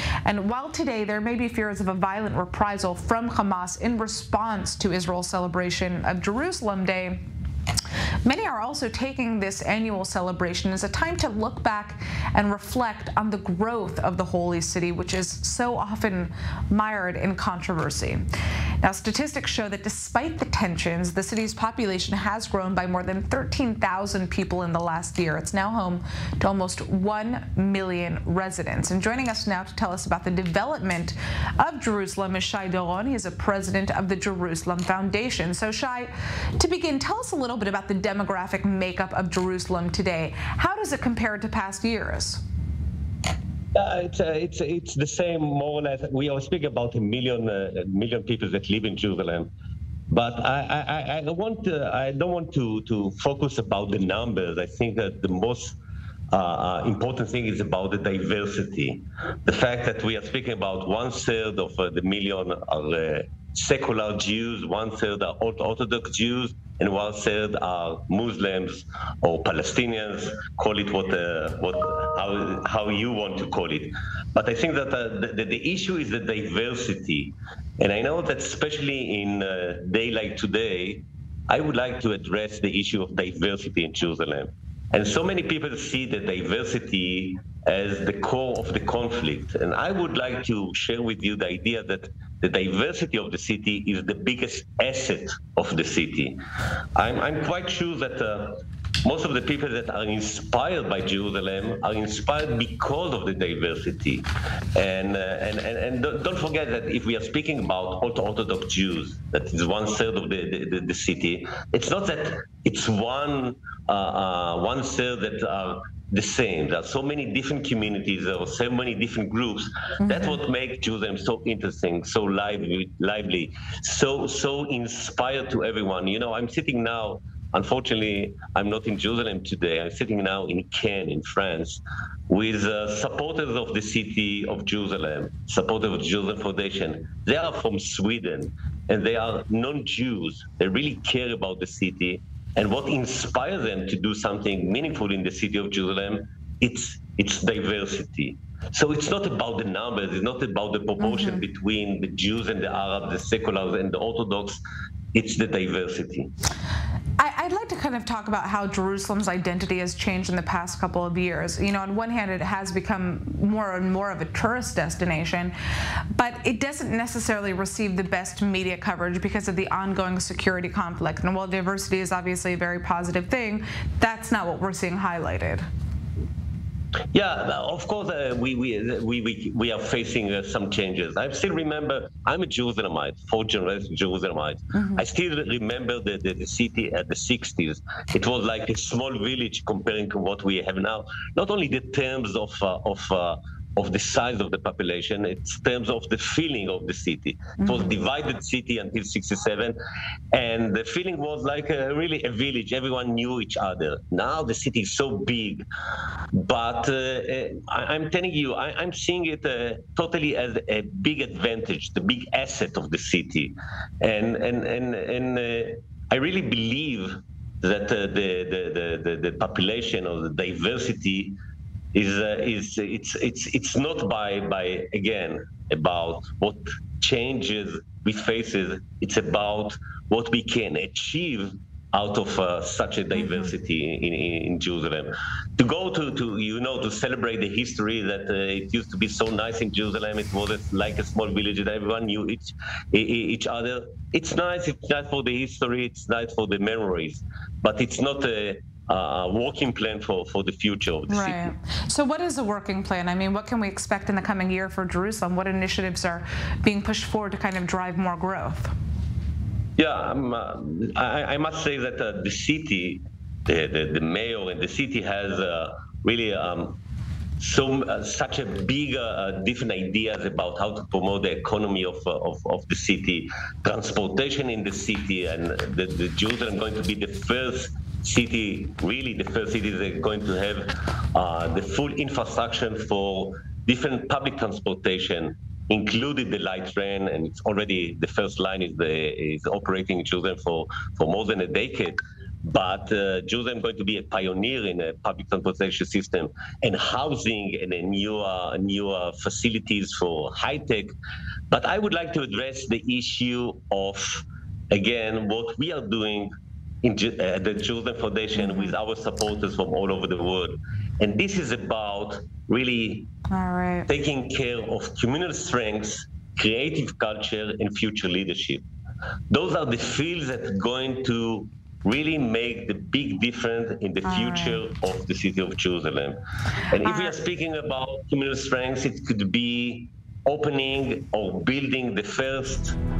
And while today there may be fears of a violent reprisal from Hamas in response to Israel's celebration of Jerusalem Day, Many are also taking this annual celebration as a time to look back and reflect on the growth of the holy city, which is so often mired in controversy. Now, statistics show that despite the tensions, the city's population has grown by more than 13,000 people in the last year. It's now home to almost 1 million residents. And joining us now to tell us about the development of Jerusalem is Shai Doron. He is a president of the Jerusalem Foundation. So, Shai, to begin, tell us a little bit about the demographic makeup of Jerusalem today. How does it compare to past years? Uh, it's, uh, it's, it's the same, more or less. We are speaking about a million, uh, million people that live in Jerusalem. But I, I, I, want to, I don't want to, to focus about the numbers. I think that the most uh, uh, important thing is about the diversity. The fact that we are speaking about one third of uh, the million are secular Jews, one third are Orthodox Jews, and one third are Muslims or Palestinians. Call it what, uh, what how, how you want to call it. But I think that uh, the, the, issue is the diversity. And I know that especially in uh, day like today, I would like to address the issue of diversity in Jerusalem. And so many people see the diversity as the core of the conflict. And I would like to share with you the idea that the diversity of the city is the biggest asset of the city. I'm, I'm quite sure that uh, most of the people that are inspired by Jerusalem are inspired because of the diversity. And, uh, and, and, and, don't forget that if we are speaking about Orthodox Jews, that is one third of the, the, the city, it's not that it's one, uh, uh one third that are the same. There are so many different communities, there are so many different groups. Mm-hmm. That's what makes Jerusalem so interesting, so lively, lively, so so inspired to everyone. You know, I'm sitting now. Unfortunately, I'm not in Jerusalem today. I'm sitting now in Cannes, in France, with uh, supporters of the city of Jerusalem, supporters of the Jerusalem Foundation. They are from Sweden, and they are non-Jews. They really care about the city and what inspires them to do something meaningful in the city of Jerusalem, it's it's diversity. So it's not about the numbers, it's not about the proportion mm-hmm. between the Jews and the Arabs, the seculars and the Orthodox. It's the diversity. I, would like to kind of talk about how Jerusalem's identity has changed in the past couple of years. You know, on one hand, it has become more and more of a tourist destination, but it doesn't necessarily receive the best media coverage because of the ongoing security conflict. And while diversity is obviously a very positive thing, that's not what we're seeing highlighted. Yeah, of course, uh, we, we, we, we, we are facing uh, some changes. I still remember, I'm a Jerusalemite, fourth generation Jerusalemite. Mm-hmm. I still remember the, the, the, city at the 60s. It was like a small village comparing to what we have now. Not only the terms of, uh, of uh, of the size of the population. It's terms of the feeling of the city. Mm-hmm. It was mm-hmm. divided city until 67, and the feeling was like a, really a village. Everyone knew each other. Now the city is so big, but uh, I, am telling you, I, am seeing it uh, totally as a big advantage, the big asset of the city, and and and and uh, I really believe that uh, the, the, the, the population or the diversity is uh, is it's it's it's not by by again about what changes we faces. It's about what we can achieve out of uh, such a mm-hmm. diversity mm-hmm. in, in, Jerusalem. To go to, to, you know, to celebrate the history that uh, it used to be so nice in Jerusalem. It was like a small village that everyone knew each, each other. It's nice. It's nice for the history. It's nice for the memories. But it's not a, uh, working plan for, for the future of the right. city. So what is the working plan? I mean, what can we expect in the coming year for Jerusalem? What initiatives are being pushed forward to kind of drive more growth? Yeah, um, uh, I, I, must say that uh, the city, the, the, the, mayor and the city has uh, really um, so uh, such a big uh, different ideas about how to promote the economy of, uh, of, of, the city, transportation in the city, and the, the Jerusalem going to be the first city, really the first city that are going to have uh, the full infrastructure for different public transportation included the light rail, and it's already the first line is the is operating in Jerusalem for for more than a decade. But uh, Jerusalem is going to be a pioneer in a public transportation system and housing and a newer newer facilities for high tech. But I would like to address the issue of again what we are doing in uh, the Jerusalem Foundation mm-hmm. with our supporters from all over the world. And this is about really right. taking care of communal strengths, creative culture, and future leadership. Those are the fields that are going to really make the big difference in the future right. of the city of Jerusalem. And if uh, we are speaking about communal strengths, it could be opening or building the first